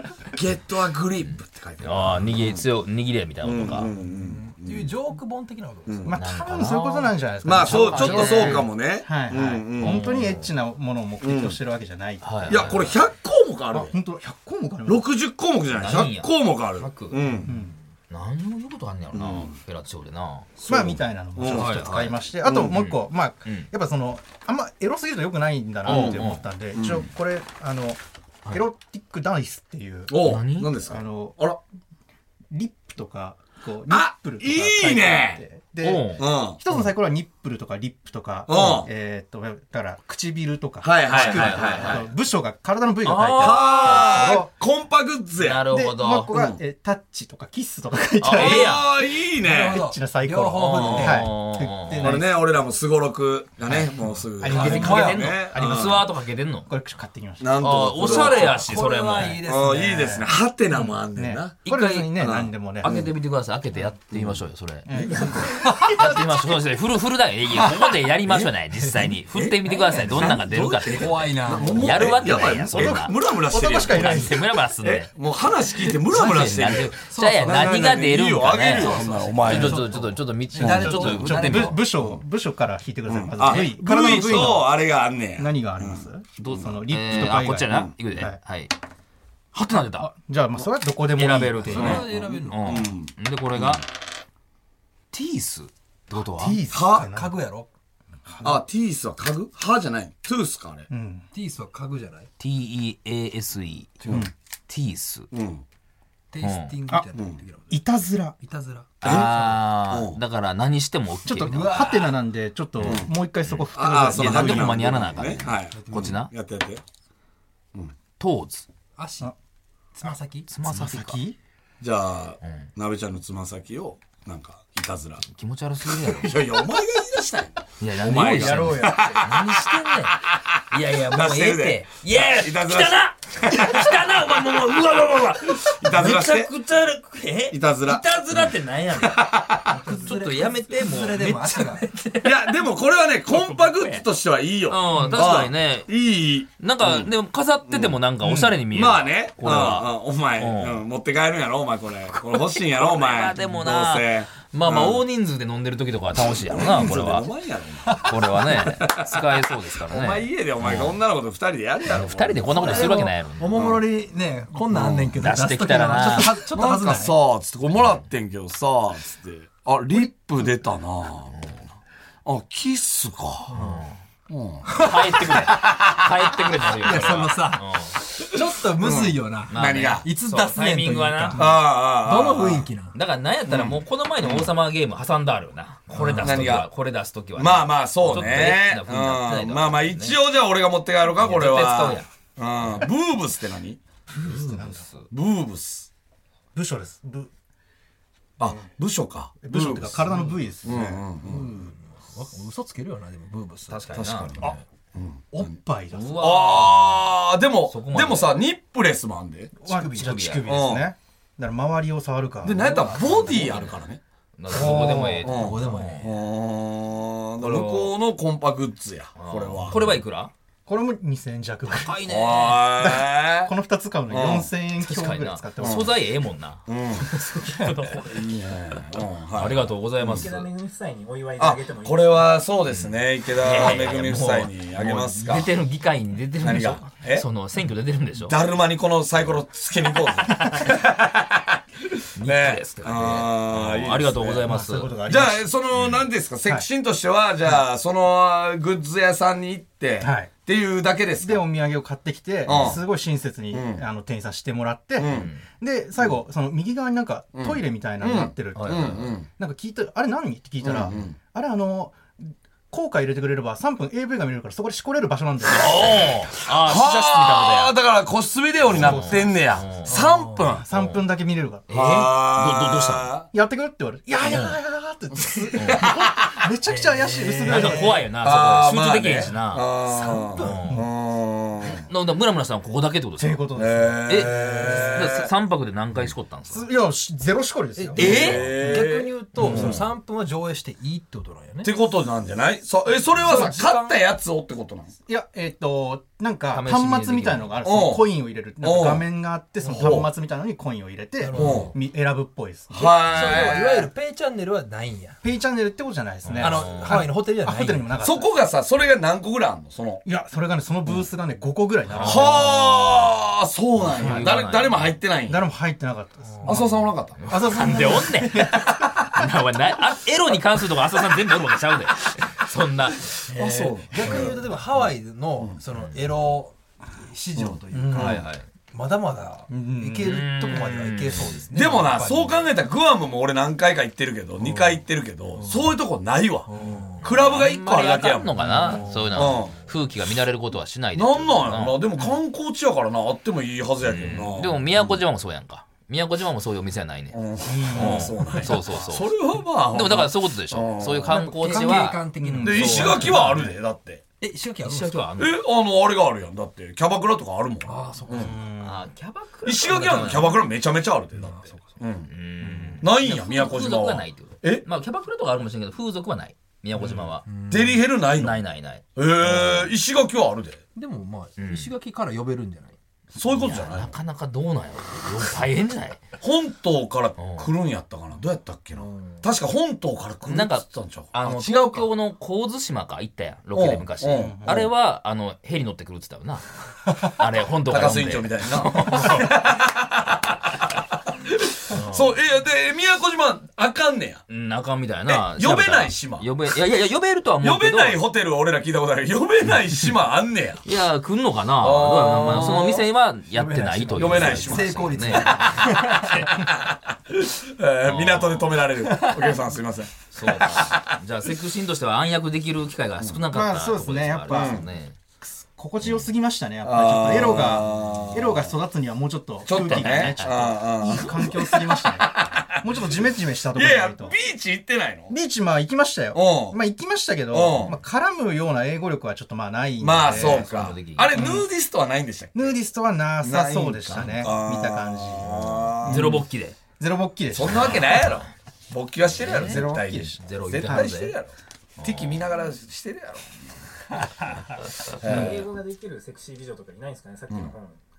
ゲットアグリップって書いてあるああ、握り強、握れみたいなことか。っていうジョーク本的なことですかまあ多分そういうことなんじゃないですかね。まあそうちょっとそうかもねはいはい、本当にエッチなものを目的としてるわけじゃない。はいやこれ100項目あるあ、本当だ100項目あるの。 60項目じゃない何や100項目ある百うん何を言うことあんねやろな、ペラチオでな。まあみたいなのもちょっと使いまして、あともう一個、まあ、やっぱそのあんまエロすぎると良くないんだなって思ったんで、一応これあの、エロティックダイスっていうおう何何ですかあのあらリップとかこうニッあプルとか書てあっていいおでううん一つのサイコロはニップルとかリップとかうんえーっとだから唇とかはいはいはい乳首とはいはいかあと部署が体の部位が書いてあああコンパグッズなやるる。で、もほう一個ど。が、えータッチとかキッスとか書いてあある。ええやんああいいなねるほエどッチなサイコロ。両方までねはい。でこれね俺らもすごろくがねもうすぐありかけまてすねんのねありますスワートかけてんのこれ買ってきました。なんとあかこれはーおしゃれやし、それも。はいいですあねあいいですねハテナもあんねんねな、これ別にね、何でもね。開けてみてください。開けてやってみましょうよ、それ。やってみましょう。そうですね。フルフルだよ。いやここでやりましょうね、実際に。振ってみてください。どんなのが出るかって。怖いなもうやるわけなばいやんもうそんなムラムラしてるやん男しかいないなんでムラムラすんねん。もう話聞いてムラムラしてるやんじゃあや、何が出るんかいいよあげねる。よそんなのお前ちょっと、ちょっと、ちょっと、みちょっ誰と、ちょっと、ちちょょっっとと、部部署部署から引いてください。まずあ部位体の V 部位のとあれがあんねや何があります？どうそのリップとえーかあ、以こっちや外。な。いくで。はいはい。はてな出た。じゃあまあそれはどこでもいい選べるっていうね。選べるのうん。で、これが、ティースってことは T すか家な。具やろあティースは家具歯じゃないトゥースかあれうん。ティースは家具じゃない ?T-E-A-S-E。ティース。テイスティングみたいなのできるわいたずら。いたずらあうあ、んだから何しても OK ちょっとみたいなハテナなんでちょっともう一回そこ振ってくだああさそいのやなんでも間に合わなあかんねねはいこっちな。やってやってトーズ。足つま先つま先い。か。先？じゃあなべちゃんのつま先をなんかいたずらい気持ち悪すぎるやろ。 やいやお前が言い出した んやいや、何用意してんのやろうや何してんねん。いやいや、もう出しえてえっるでて。いや、い汚たなずらし汚なお前もう、うわうわうわうわ。いたずらめしちゃてくちゃ、えいたずらいたずらってなんや ねん。ちょっとやめて、もう。それでも足がいやでもこれはねコンパグッズとしてはいいようん確かにねああいいなんか、でも飾っててもなんかおしゃれに見える。まあね、これはうんうんお前、うんうん持って帰るんやろ、お前これ。これ欲しいんやろ、おこれ前。は でもなどうせ。まあまあ、うん大人数で飲んでる時とかは楽しいやろな、これはお。前やろ、これはね、使えそうですかお前。らお前ね。家でお前が女の子と二人でやるやろ。二二人でこんなことするわけないやろ。おもむろにねこんなんあんねんけど出してきたらな出す時はちょっとちょっとなは んずなかいさ、つってこれもらってんけどさ、つって。あ、リップ出たなあ、キッスか。帰ってくれ。帰ってくれっていなやるよ。そのさちょっとむずいよな何がいつ出すねんといタイミンうグはなかああ、ああ。どの雰囲気なんだからなんやったらもうこの前の王様ゲーム挟んだあるよな。これ出すと何きがは、これ出すときはね。まあまあ、そうちねょ。っうとエッチな風になってないとんまあまあ、一応。応じゃあ俺が持って帰ろうか、これは。絶うん。ブーブスって何ブーブス。部署です。部あ、部署か。部署っていうか体の部位ですね。嘘つけるよなでもブーブス確かにな。確かおっぱいだそう。うわあー、でもこま、ででもさ、ニップレスもあんで。乳首乳首首ですね。だから周りを触るか。で、なんやったらボディあるからね。なんかどこでもええって。ここでもねうん。向こうのコンパグッズや、これは。これはいくらこれも2000円弱ぐらい。高いね。はこの2つ買うのに4000円強確かぐにらいな使って。ます素。材ええもんな。ーい。うんはいありがとうございます。あ、これはそうですね、池田めぐみ夫妻にあげますかもう。出てる議会に出てるんでしょ何がえその選挙出てるんでしょだるまにこのサイコロつけに行 こうぜ。ねですからねあーいいですねありがとうございます。そういうことがありじまゃす。あ、その、なんですか、セクシンとしては、じゃあ、その、グッズ屋さんに行って、はいっていうだけですでかお土産を買ってきてうんすごい親切に、あの店員さんしてもらって、で最後その右側になんかトイレみたいなのになってるって、うんうんうんなんか聞いたあれ何って聞いたら、あれあの効果入れてくれれば3分 AV が見れるからそこでしこれる場所なんだよ。おーあー、試写室みたいなことやああ、。だから個室ビデオになってんねや。3分。 3分だけ見れるかえら。ー、どどどうしたたやってくるって言われる。いやいやいやいやって。めちゃくちゃ怪しい、薄のなん暗いかの。怖いよな、そこ集中できへんましな。あねあーなんだ村村さんここだけってこととでいすかうことです。ええだ三泊で何回しこったんですかいや、しゼロしこりですよ。えー逆に言うと、その3分は上映していいってことなんよねってことなんじゃないそえそれはさ勝ったやつをってことなんですいや、えっ、と、なんか試し見端末みたいのがある。できるそのコインを入れる。なんおうか画面があって、その端末みたいのにコインを入れておう、み選ぶっぽいです。そう要はいわゆるはペイチャンネルはないんやペイチャンネルってことじゃないですね。あのハワイのホテルじゃあないホテルにもなかいった。そこがさそれが何個ぐらいあんのそのいや、それがね、そのブースがね、5個ぐらい並んでるはあそうなんや誰誰も入ってないんや誰も入ってなかったです。浅尾さんおらんかった浅田なさんんもでおんねん なお前なあエロに関するとこ浅田さん全部おるわけちゃうで。そんな。あそう逆に言うとでもハワイのそのエロ市場というか、はい。まだまだいけるとこまではいけそうですねでもやなっぱりそう考えたらグアムも俺何回か行ってるけど2回行ってるけどそういうとこないわクラブが1個あるだけやあもんんまりあかんのかなそういううのん。風紀が乱れることはしないで。なんなんやろなでも観光地やからなあってもいいはずやけどなでも宮古島もそうやんか。宮古島もそういうお店はないね。うんうんそうなんやそうそうそうそれはまあでもだからそういうことでしょ。うんそういう観光地景は。観的なで石垣はあるでだってえ石垣あるん石です垣かはあんえのあのあれがあるやんだってキャバクラとかあるもんああそっかあキャバクラ石垣なんかキャバクラめちゃめちゃあるでだってうんないんや宮古風島俗ははないってことえまあキャバクラとかあるかもしれんけど風俗はない宮古島は、デリヘルないのなえいないないー石垣はあるででもまあ石垣から呼べるんじゃないそういうことじゃなないかなかどうなんやろ大変じ ゃない本島から来るんやったかなどうやったっけな確か本島から来るっなんかつってたんちゃうかあの違東うか京の神津島か行ったやんロケで昔うんうんあれはあのヘリ乗ってくるっつったよな あれ本土から高須呼ん院で長みたいになそうえで宮古島あかんねやうんあかんみたいなえ呼べない島呼べいやいやいや呼べるとは思う呼けべどないホテルは俺ら聞いたことあるけど呼べない島あんねやいや来んのかなどうやろなまあその店はやってないという呼べない島成功率ねえー港で止められる。お客さんすいません。そうか。じゃあ、セクシーンとしては暗躍できる機会が少なかった、まあそうですねところですからね心地よすぎましたね、やっぱり。ちょっとエロあが、ーエロが育つにはもうちょっと空気がね、ちょっあといい環境すぎました ね。もうちょっとジメジメしたとあいころやいがや、なビいと。ーチ行ってないのビーチまあ行きましたようん。まあ行きましたけどう、んまあ絡むような英語力はちょっとまあないんで。まあ、そうそかういうのできる。あれ、ヌーディストはないんでしたっけヌーディストはなさそうでしたね。見あーた感じ。ゼロ勃起で。ゼロボッキーでしそたん。なわけないやろ。勃起はしてるやろ、ゼロ絶対に。ゼロ絶対してるやろ。敵見ながらしてるやろ。英語ができるセクシー美女とかいないんですかね、さっきの本。